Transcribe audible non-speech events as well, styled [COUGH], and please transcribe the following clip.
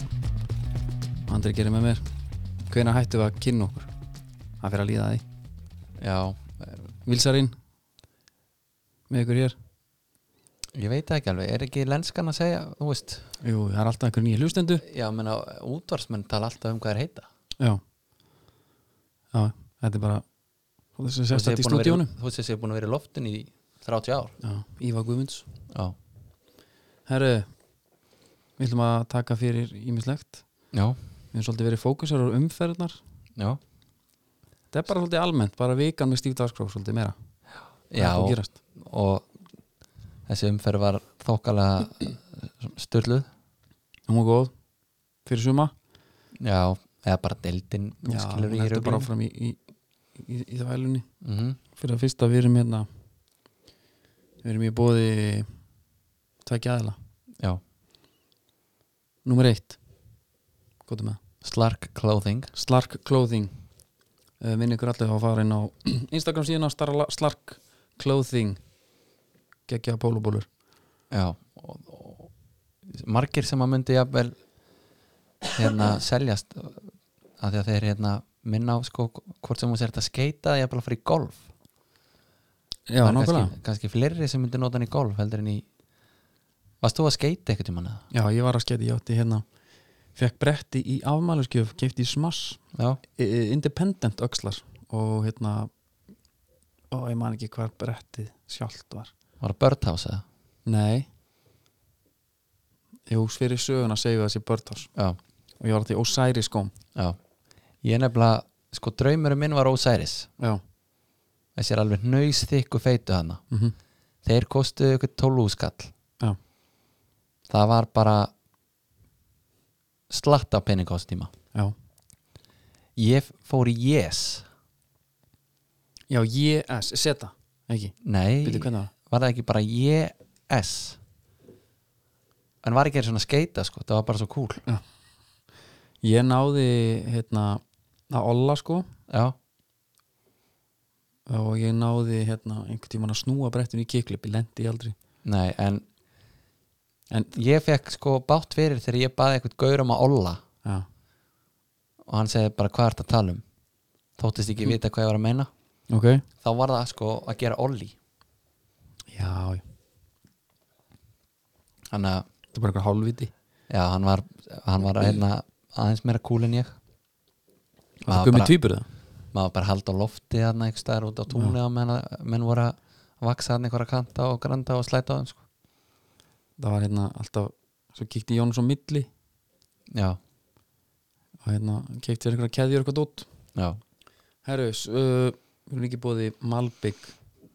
Andri gerir með mér Hvenær hættum við að kynna okkur? Það fyrir að líða að því Já, Vilsarinn Með ykkur hér ég veit það ekki alveg, er ekki lenskan að segja, þú veist Jú, það er alltaf einhver nýja hlustendur Já, menna, útvarsmenn tala alltaf um hvað er heita Já Já, þetta er bara og Þessi Þú veist, ég sérstætt í er búin að vera- stúdíónu Þú veist þessi er búin að vera í loftin í 30 ár Já, Ívar Guðmunds Já, Herru, við ætlum að taka fyrir ímislegt já, Við höfum svolítið verið fókusar á umferðnar já, Þetta er bara svolítið almennt, bara vikan með stíf dagskrá svolítið meira Það er já að gerast. og þessi umferð var þokkalega [CLEARS THROAT] styrluð Hún var góð fyrir suma Já, eða bara deildin Já, skilur hún í heldur bara röglum áfram í, í, í, í þvælunni mm -hmm. Fyrir að fyrsta við erum hérna Við erum í bóði Tækja aðila Já, Númer eitt Góðum með það. Slark Clothing Slark Clothing Eh, Minn ykkur allir að fara inn á [CLEARS THROAT] Instagram síðan á starla- Slark Clothing Gekja pólubólur Já, og, og margir sem að myndi jafnvel hérna seljast af því að þeir hérna minna á sko hvort sem hún sér þetta skeita eða jafnvel að fara í golf Já, Það er nákvæmlega kannski, kannski fleiri sem myndi nota hann í golf heldur en í Varst þú að skeita eitthvað tímann eða? Já, ég var að sketi, ég átti hérna Fekk bretti í afmæluskjöf, keipti í smass Já, e- e- independent öxlar og hérna og ég man ekki hvar brettið sjálft var var að Birdhouse eða? nei jú, fyrir söguna segjum við þessi Birdhouse Já, og ég var alltaf í Osiris skóm já Ég nefnilega, sko draumurum minn var Osiris já, Þessi er alveg nöysþykku feitu hana mm Þeir kostuðu ykkur tólúskall já, Það var bara slatta penning á þessu tíma já Ég fór í Yes já, JS, seta, ekki Nei, Býttu, hvernig var? var það ekki bara Yes En var ekki einu svona skeita sko Það var bara svo cool ég náði hérna að olla sko Já, og ég náði hérna einhvern tímann að snúa brettinu í kiklipi, lendi ég aldrei nei, en en, ég fekk sko bátt fyrir þegar ég baði eitthvað gaurum að olla já, og hann segði bara hvað er þetta að tala um þóttist ekki vita hvað ég var að meina ok þá var það sko að gera olli já, já. hann, að, þetta er bara einhver hálfviti já, hann var, hann var einna, aðeins meira kúl en ég það er Maður gummið bara- tvíbur það maður bara haldi á lofti þarna einhvers staðar út á túnni og menn, menn voru að vaksa þarna einhverja kanta og granda og slæta á þeim sko. það var hérna alltaf svo kíkti Jóns á milli já, og hérna keipti þér einhverja keðjur eitthvað dótt já, Herrus, uh, við erum ekki bóði Malbygg,